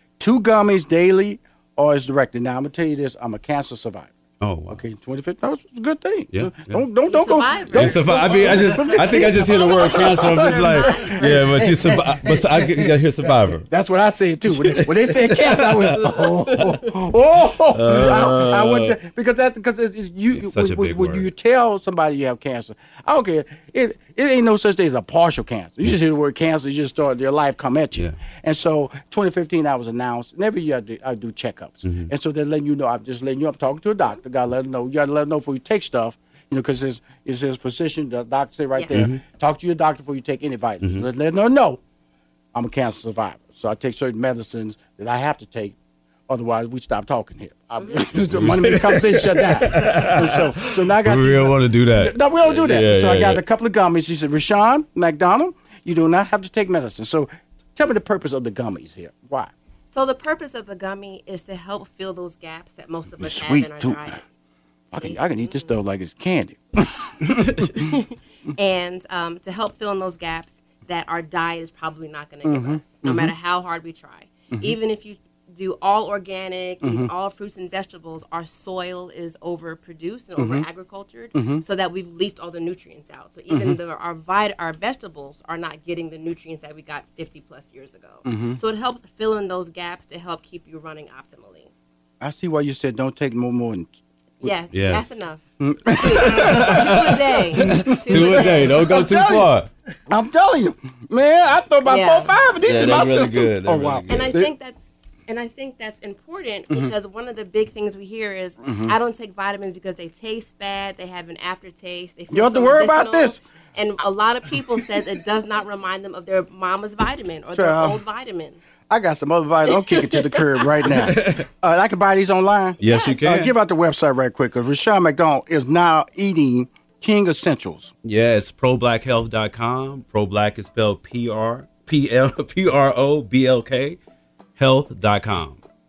Two gummies daily, or is directed. Now I'm gonna tell you this: I'm a cancer survivor. Oh, wow. Okay, 25th. That was a good thing. Yeah, Don't yeah. don't don't, don't go. survivor. Don't, You survive. I mean, I just, I think I just hear the word cancer. I'm just like, yeah, but you survive. But I get- you got to hear survivor. That's what I said too. When they, when they said cancer, I went, oh, oh, oh. I, I went there, because that because it, it- you It's such a when, big when word. you tell somebody you have cancer, I don't care. It it ain't no such thing as a partial cancer. You just hear the word cancer, you just start your life come at you. Yeah. And so 2015, I was announced. And every year I do, I do checkups, Mm-hmm. and so they're letting you know. I'm just letting you. I'm talking to a doctor. Got to let them know. You got to let them know before you take stuff. You know, because it's, it says physician, the doctor say right Yeah. there. Mm-hmm. Talk to your doctor before you take any vitamins. Let, let them know I'm a cancer survivor. So I take certain medicines that I have to take. Otherwise, we stop talking here. I, the money making conversation shut down. So, so now I got We these, don't want to do that. No, we don't do that. Yeah, so I got yeah. a couple of gummies. She said, Rushion McDonald, you do not have to take medicine. So tell me the purpose of the gummies here. Why? So the purpose of the gummy is to help fill those gaps that most of us It's have sweet, in our too. diet. I can I can eat this stuff like it's candy. and um, to help fill in those gaps that our diet is probably not going to Mm-hmm. give us, no matter how hard we try. Even if you do all organic, Mm-hmm. eat all fruits and vegetables, our soil is overproduced and Mm-hmm. over agricultured, so that we've leached all the nutrients out. So even Mm-hmm. the, our vit- our vegetables are not getting the nutrients that we got 50 plus years ago. Mm-hmm. So it helps fill in those gaps to help keep you running optimally. I see why you said don't take more more than Yes, Yes. that's enough. two, two a day. Two, Two a day. Don't go too telling you. far. I'm telling you, man. I throw about Yeah. four, five of these Yeah, in my really system. good. They're Oh really wow! good. and I think that's and I think that's important because one of the big things we hear is I don't take vitamins because they taste bad, they have an aftertaste. They feel You don't have to so worry about this. And a lot of people says it does not remind them of their mama's vitamin or their old vitamins. I got some other vitamins. I'm kicking to the curb right now. Uh, I can buy these online. Yes, you can. Uh, give out the website right quick because Rushion McDonald is now eating King Essentials. Yeah, it's problackhealth.com. Pro Black is spelled P R P L P R O B L K health.com.